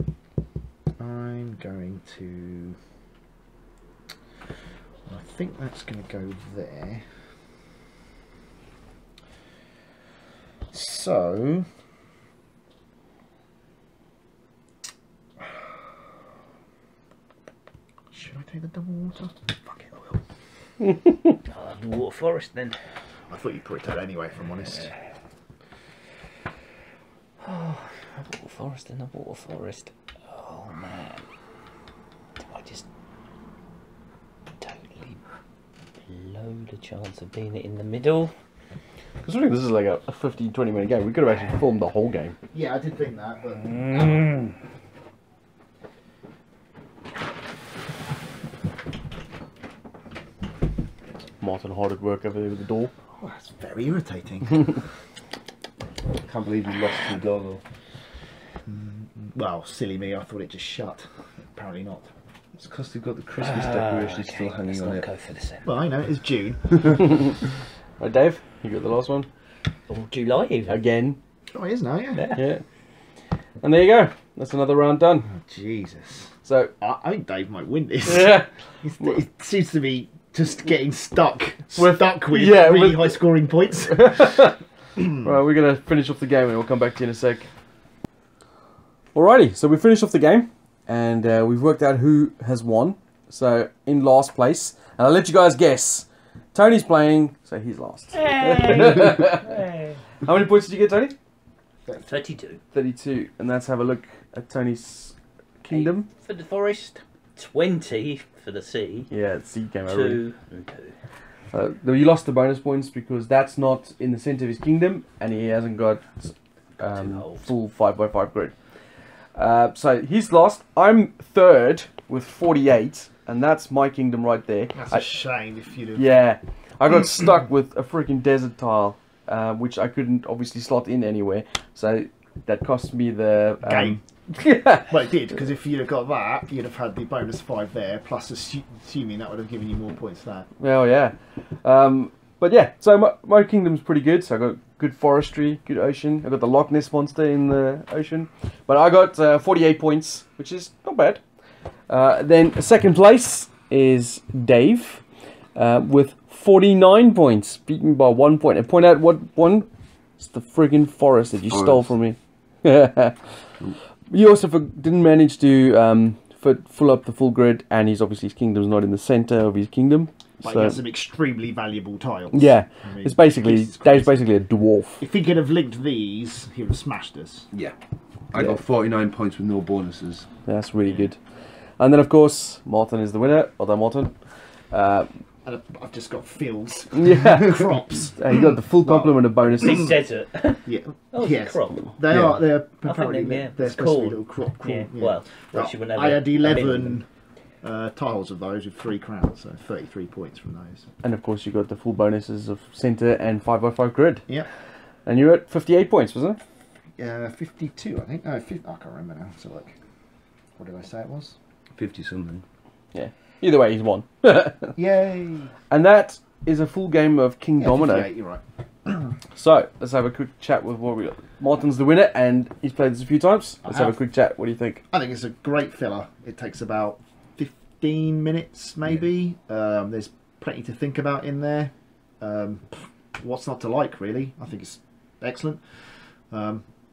I'm going to. I think that's going to go there. So. Should I take the double water? Fuck it, I will. I'll have ah, the water forest then. I thought you'd probably take that anyway, if I'm honest. A water forest and a water forest. Oh man. Do I just totally blow the chance of being in the middle? Considering this is like a, a 15, 20 minute game, we could have actually filmed the whole game. Yeah, I did think that, but. Mm. Martin hard at work over there with the door. Oh, that's very irritating. Can't believe you lost the logo. well, silly me, I thought it just shut. Apparently not. It's because they've got the Christmas Ah, decorations okay, still let's hanging on not it. go for the same. Well, I know, it's June. Right, Dave, you got the last one Or July even. again. oh, it is now, yeah. Yeah. Yeah. And there you go. That's another round done. Oh, Jesus. So I, I think Dave might win this. yeah, He's- He seems to be just getting stuck. With- stuck with yeah, really with- high scoring points. right, we're gonna finish off the game and we'll come back to you in a sec. Alrighty, so we finished off the game and uh, we've worked out who has won. So in last place, and I'll let you guys guess. Tony's playing, so he's last. Hey. How many points did you get, Tony? 32. 32. And let's have a look at Tony's kingdom. For the forest, 20 for the C. Yeah, it's seed game already. 2 and 2. Uh, though you lost the bonus points because that's not in the center of his kingdom, and he hasn't got um, full five by five grid. Uh, so he's lost. I'm third with 48, and that's my kingdom right there. That's I- a shame if you'd have. yeah, I got stuck with a freaking desert tile, uh, which I couldn't obviously slot in anywhere. So that cost me the um, Game. Yeah, Well, it did, because if you'd have got that, you'd have had the bonus five there, plus assuming that would have given you more points there. well, yeah. Um, but yeah, so my, my kingdom's pretty good. So I got good forestry, good ocean. I got the Loch Ness monster in the ocean, but I got uh, 48 points, which is not bad. Uh, then second place is Dave uh, with 49 points, beaten by one point. And point out what one? It's the friggin' forest that you stole from me. you also for, didn't manage to um, fit, fill up the full grid, and he's obviously his kingdom's not in the center of his kingdom. But so he has some extremely valuable tiles. yeah, I mean, it's basically Dave's basically a dwarf. If he could have linked these, he would have smashed us. Yeah. I Yeah. got 49 points with no bonuses. That's really good. And then of course Martin is the winner. Although Martin, uh, And I've- I've just got fields, yeah, crops. uh, you got the full complement of bonuses. Big desert. Yeah. Oh, it's yes. a crop. They Yeah. are. They're think apparently they- yeah, they're it's supposed to be corn. little crop corn. Yeah, yeah. well, Well, she wouldn't have I a- had eleven uh, tiles of those with three crowns, so thirty-three points from those. And of course you got the full bonuses of center and five by five grid. Yeah. And you're at 58 points, wasn't it? Uh, fifty-two, I think. No, 50, I can't remember now. So like, what did I say it was? 50 something. Either way, he's won. Yay! and that is a full game of King Yeah, Domino. You're right. So let's have a quick chat with what we got. Martin's the winner, and he's played this a few times. Let's have. a quick chat. What do you think? I think it's a great filler. It takes about 15 minutes, maybe. Um, there's plenty to think about in there. Um, what's not to like, really? I think it's excellent. Um,